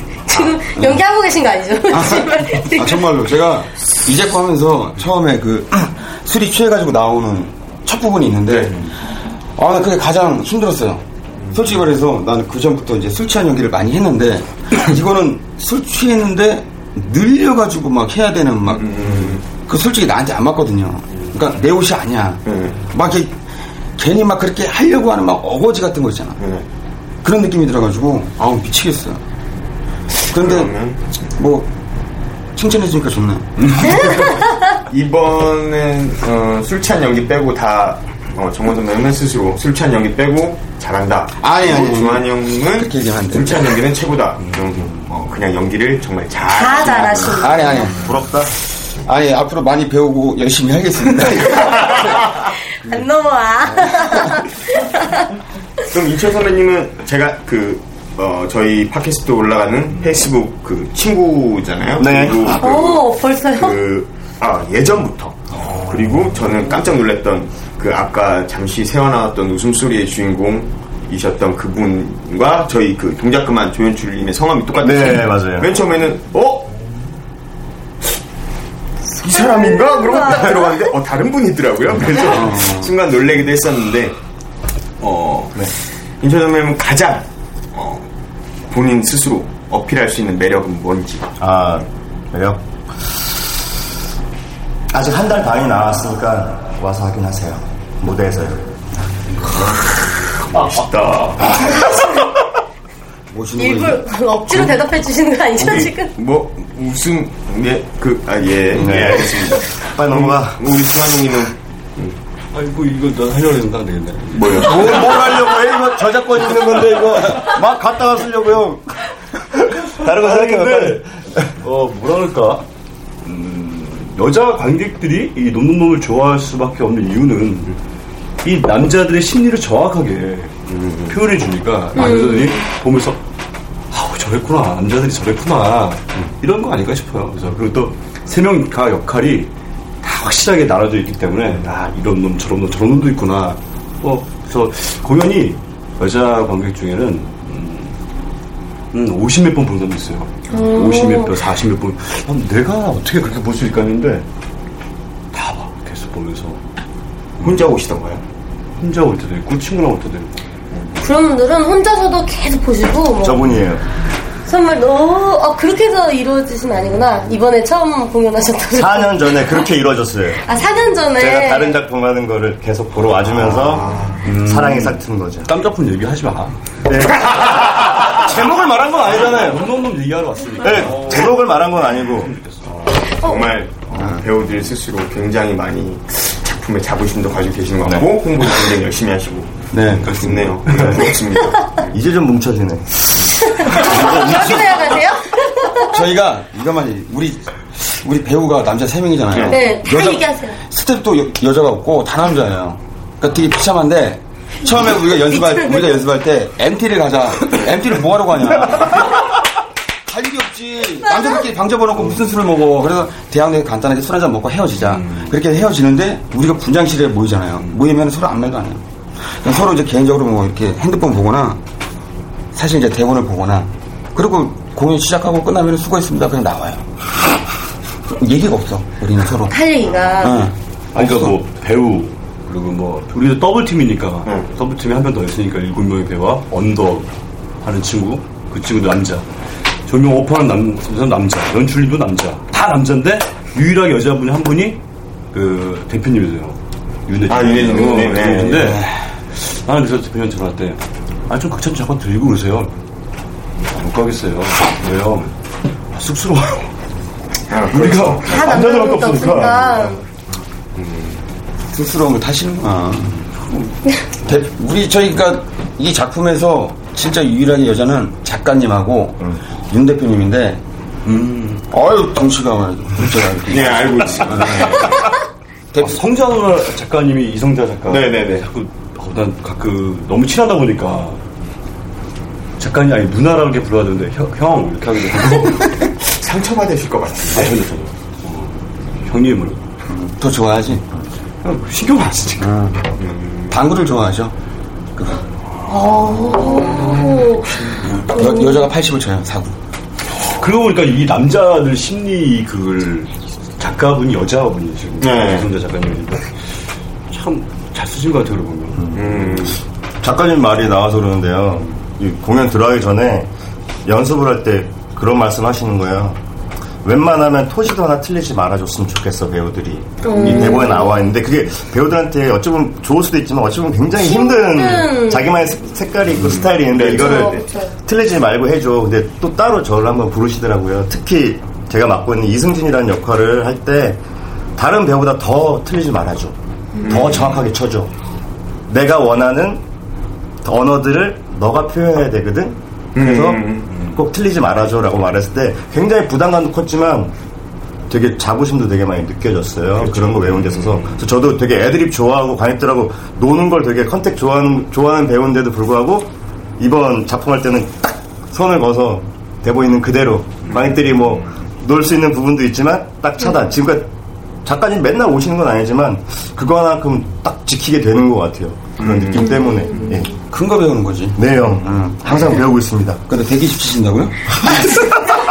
지금 연기하고 계신 거 아니죠? 지금 아, 정말로. 제가 이제코 하면서 처음에 그 술이 취해가지고 나오는 첫 부분이 있는데, 아, 나 그게 가장 힘들었어요. 솔직히 말해서 나는 그전부터 이제 술 취한 연기를 많이 했는데, 이거는 술 취했는데 늘려가지고 막 해야 되는 막, 그 솔직히 나한테 안 맞거든요. 그러니까 내 옷이 아니야. 막 이렇게 괜히 막 그렇게 하려고 하는 막 어거지 같은 거 있잖아. 그런 느낌이 들어가지고, 아우, 미치겠어요. 그런데, 그러면? 뭐, 칭찬해주니까 좋네. 이번엔 어, 술 취한 연기 빼고 다 어, 정원 선배는 스스로 술 취한 연기 빼고 잘한다. 아니, 그리고 아니, 아니. 주한 형은 그렇게 얘기하면 안 돼. 음. 술 취한 연기는 최고다. 이런, 어, 그냥 연기를 정말 잘. 다 잘하시고. 아니, 아니. 부럽다 아니, 앞으로 많이 배우고 열심히 하겠습니다. 안 넘어와. 그럼 이철 선배님은 제가 그 어, 저희 팟캐스트 올라가는 페이스북 그 친구잖아요. 네. 그리고 그- 오, 벌써요? 그, 아, 예전부터. 그리고 저는 깜짝 놀랐던 그 아까 잠시 새어나왔던 웃음소리의 주인공이셨던 그분과 저희 그 동작 그만 조연출님의 성함이 똑같아요. 네, 맞아요. 맨 처음에는, 어? 이 사람인가? 그러고 딱 들어갔는데, 어, 다른 분이더라고요. 그래서 아. 순간 놀래기도 했었는데, 어, 네. 인천 선배님은 가장, 어, 본인 스스로 어필할 수 있는 매력은 뭔지. 아 그래요? 아직 한 달 반이 남았으니까 와서 하긴 하세요 무대에서요 멋있다. 모시는 거 일부 억지로 대답해 주시는 거 아니죠, 지금? 뭐 웃음 예, 예그아예예 알겠습니다. 빨리 넘어가 우리 승환 형님은 뭐 아이고 이거 난 하려고 했는데 안 되겠네 뭐요? 어, 음. 뭘, 뭘 하려고 해 이거 저작권 있는 건데 이거 막 갖다 가 쓰려고요 다른 거 생각해봐 빨리 근데 어 뭐라 그럴까 음, 여자 관객들이 이 놈놈놈을 좋아할 수밖에 없는 이유는 이 남자들의 심리를 정확하게 표현해 주니까 아, 여자들이 보면서 아우 저랬구나 남자들이 저랬구나 이런 거 아닐까 싶어요 그래서 그리고 또 세 명 다 역할이 다 확실하게 나눠져 있기 때문에 아 이런 놈 저런 놈 저런 놈도 있구나 어 그래서 공연이 여자 관객 중에는 음, 50몇 번 본 사람도 있어요. 50몇 번, 40몇 번. 난 내가 어떻게 그렇게 볼 수 있을까 했는데, 다 봐. 계속 보면서. 혼자 오시던가요? 혼자 올 때도 있고, 친구랑 올 때도 있고. 그런 분들은 혼자서도 계속 보시고, 뭐, 저분이에요 정말 너무, 아, 그렇게 해서 이루어지진 아니구나. 이번에 처음 공연하셨다고. 4년 전에 그렇게 이루어졌어요 아, 4년 전에. 제가 다른 작품 하는 거를 계속 보러 와주면서 아. 사랑이 싹튼 거죠 딴 작품 얘기하지 마. 제목을 말한 건 아니잖아요 놈놈놈 얘기하러 왔으니까. 네, 제목을 말한 건 아니고 정말 어, 배우들 스스로 굉장히 많이 작품에 자부심도 가지고 계시는 것 같고 홍보도 굉장히 열심히 하시고 음, 네 좋네요. 부럽습니다. 이제 좀 뭉쳐지네 그렇게 생각하세요? 저희가 이것만 얘기- 우리 우리 배우가 남자 3명이잖아요. 네, 다 얘기하세요. 스텝도 여, 여자가 없고 다 남자예요. 그러니까 되게 비참한데 처음에 우리가 연습할 우리가 연습할 때 MT를 가자. MT를 뭐 하러 가냐? 갈 일이 없지. 남자들끼리 방 잡아놓고 무슨 술을 먹어. 그래서 대학에 간단하게 술 한잔 먹고 헤어지자. 음. 그렇게 헤어지는데 우리가 분장실에 모이잖아요. 모이면 서로 아무 말도 안 해요. 그냥 서로 이제 개인적으로 뭐 이렇게 핸드폰 보거나 사실 이제 대본을 보거나 그리고 공연 시작하고 끝나면 수고했습니다 그냥 나와요 얘기가 없어 우리는 서로 할 얘기가. 응. 아니, 그러니까 뭐 배우 그리고 뭐 우리도 더블 팀이니까 더블 팀에 한 명 더 있으니까 일곱 명의 배우와 언더 하는 친구 그 친구도 남자 조명 오퍼는 남 선수 남자 연출님도 남자 다 남자인데 유일하게 여자분이 한 분이 그 대표님이세요 윤혜진 아, 윤혜진 어, 네, 네. 근데 나는 그래서 대표님 전화 할때 아 좀 극찬 자꾸 들고 그러세요 아, 못 가겠어요 왜요 아, 쑥스러워요 아, 우리가 그렇죠. 다 남자들밖에 없으니까. 쑥스러움을 타시는구나. 어. 대- 우리 저희가 그러니까 이 작품에서 진짜 유일하게 여자는 작가님하고 음. 윤 대표님인데, 음, 아유 당시가 말이죠. 네, 알고 있어. 아, 성장을 작가님이 이성자 작가. 네네네. 자꾸 어, 난 가끔 너무 친하다 보니까 작가님 아니 누나라고 불러야 되는데 형, 형 이렇게 하게 되고 상처받으실 것 같아요. 아, 저도 저도 형님을 더 좋아하지. 그냥 신경 안 쓰니까 당구를 좋아하죠. 그거. 여, 여자가 80을 쳐요 사구. 아. 그러고 보니까 이 남자들 심리 그걸 작가분이 여자분이 지금 네. 이성자 작가님인데 참 잘 쓰신 것 같아요 그러고 보면 음. 작가님 말이 나와서 그러는데요. 이 공연 들어가기 전에 연습을 할 때 그런 말씀 하시는 거예요. 웬만하면 토지도 하나 틀리지 말아줬으면 좋겠어 배우들이 음. 이 대본에 나와 있는데 그게 배우들한테 어찌 보면 좋을 수도 있지만 어찌 보면 굉장히 힘든, 자기만의 색- 색깔이 있고 스타일이 있는데 이거를 음. 그쵸. 틀리지 말고 해줘 근데 또 따로 저를 한번 부르시더라고요 특히 제가 맡고 있는 이승진이라는 역할을 할 때 다른 배우보다 더 틀리지 말아줘 더 정확하게 쳐줘 내가 원하는 언어들을 너가 표현해야 되거든. 그래서 꼭 틀리지 말아줘라고 말했을 때 굉장히 부담감도 컸지만 되게 자부심도 되게 많이 느껴졌어요. 그런거 외운 데 있어서. 그래서 저도 되게 애드립 좋아하고 관객들하고 노는 걸 되게 컨택 좋아하는, 좋아하는 배우인데도 불구하고 이번 작품할 때는 딱 선을 거서 대본 있는 그대로 관객들이 뭐 놀 수 있는 부분도 있지만 딱 차단. 지금까지 작가님 맨날 오시는 건 아니지만 그거 하나만큼 딱 지키게 되는 것 같아요. 그런 느낌 때문에. 예. 큰 거 배우는 거지. 네, 형. 항상 배우고 있습니다. 근데 120 치신다고요?